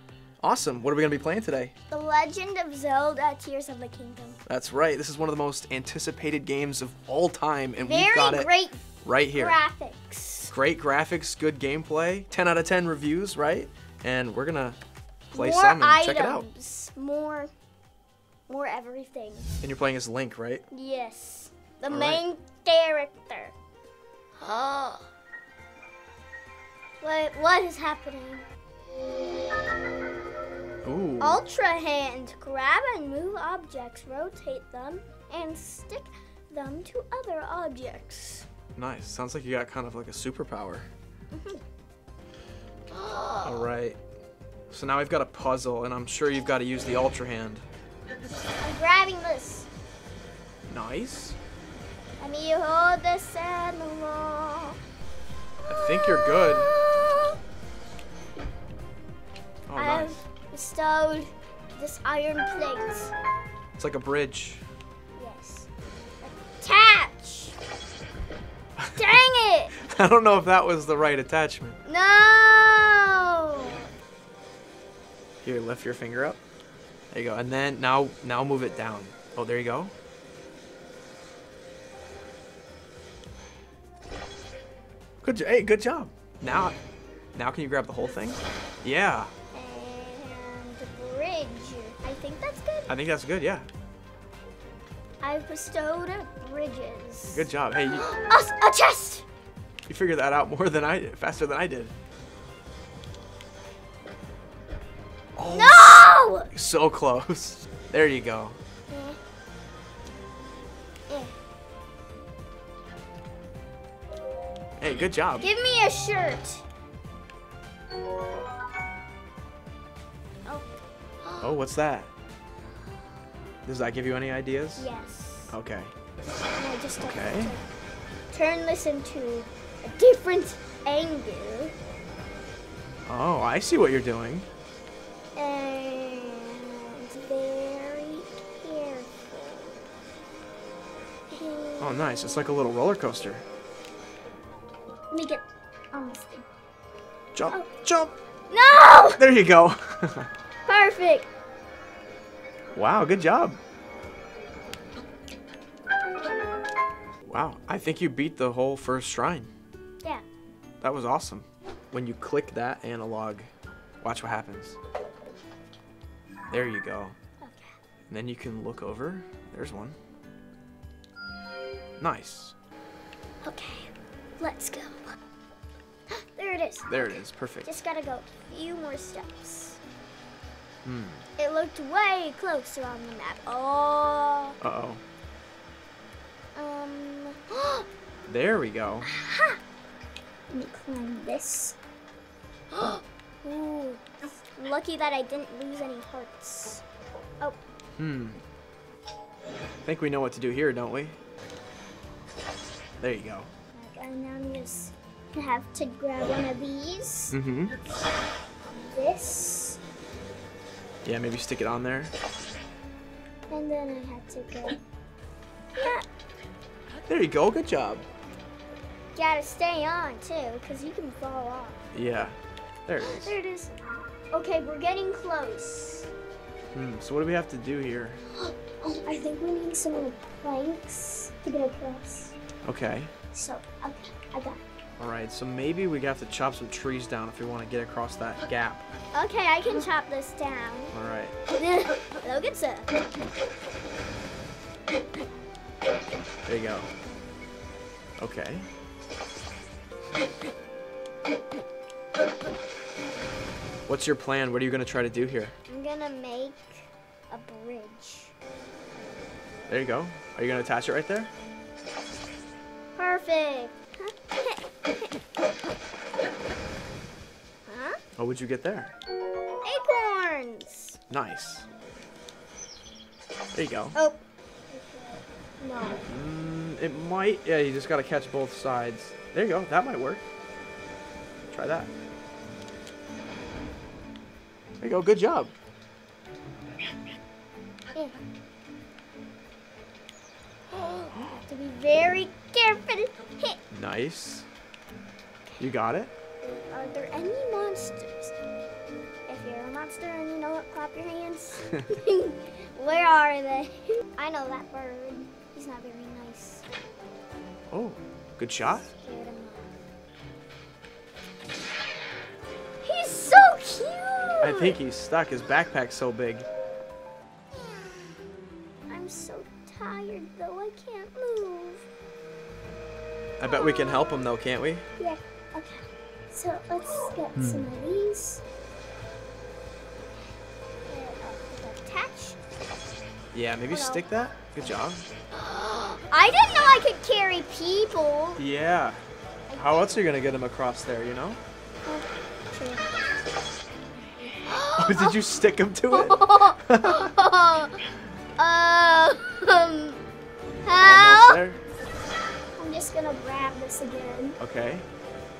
Awesome. What are we going to be playing today? The Legend of Zelda Tears of the Kingdom. That's right. This is one of the most anticipated games of all time, and Very we've got it right here. graphics. Great graphics, good gameplay, 10 out of 10 reviews, right? And we're going to play more some and items, check it out. More, more everything. And you're playing as Link, right? Yes, the All right. main character. Oh. What, what is happening? Ooh. Ultra Hand. Grab and move objects, rotate them, and stick them to other objects. Nice. Sounds like you got kind of like a superpower. Mm-hmm. All right. So now we've got a puzzle, and I'm sure you've got to use the Ultra Hand. I'm grabbing this. Nice. Let me hold this animal. I think you're good. Oh, I nice. have bestowed this iron plate. It's like a bridge. I don't know if that was the right attachment. No! Here, lift your finger up. There you go. And then now now move it down. Oh, there you go. Good hey, good job. Now now can you grab the whole thing? Yeah. And bridge. I think that's good. I think that's good, yeah. I've bestowed bridges. Good job. Hey, you, A, a chest! You figured that out more than I did, faster than I did. Oh. No! So close. There you go. Hey, good job. Give me a shirt. Oh, Oh, what's that? Does that give you any ideas? yes. Okay. Okay. turn this into a different angle. Oh, I see what you're doing. And very careful. Oh, nice. It's like a little roller coaster. Get on this thing. Jump, Oh. jump. No! There you go. Perfect. wow, good job. Wow, I think you beat the whole first shrine. Yeah. That was awesome. When you click that analog, watch what happens. There you go. Okay. And then you can look over. There's one. Nice. Okay. Let's go. There it is. There it is. Perfect. Just gotta go a few more steps. Hmm. It looked way closer on the map. Oh. Uh-oh. Um. There we go. Let me climb this. Ooh. Lucky that I didn't lose any hearts. Oh. Hmm. I think we know what to do here, don't we? There you go. I now just gonna have to grab one of these. Mm-hmm. This. Yeah, maybe stick it on there. And then I have to go. Ah, There you go. Good job. Gotta stay on too, because you can fall off. Yeah. There it is. There it is. Okay, we're getting close. Hmm. So what do we have to do here? Oh, I think we need some planks to get across. Okay. So, okay, I got it. All right. So maybe we have to chop some trees down if we want to get across that gap. Okay, I can chop this down. All right. Look at that. There you go. Okay. What's your plan? What are you gonna try to do here? I'm gonna make a bridge. There you go. Are you gonna attach it right there? Perfect. Huh? What would you get there? Acorns. Nice. There you go. Oh. No. Mm, it might. Yeah, you just gotta catch both sides. There you go. That might work. Try that. There you go. Good job. Yeah. to be very careful. Nice. You got it. Are there any monsters? If you're a monster and you know it, clap your hands. Where are they? I know that bird. He's not very nice. Oh, good shot. I think he's stuck. His backpack's so big. I'm so tired though. I can't move. I bet we can help him though, can't we? Yeah. Okay. So let's get Hmm. some of these. Attach. Yeah, maybe Hold on. stick that. Good job. I didn't know I could carry people. Yeah. How else are you gonna get him across there? You know? Oh, Did you stick him to it? um, help! I'm just gonna grab this again. Okay.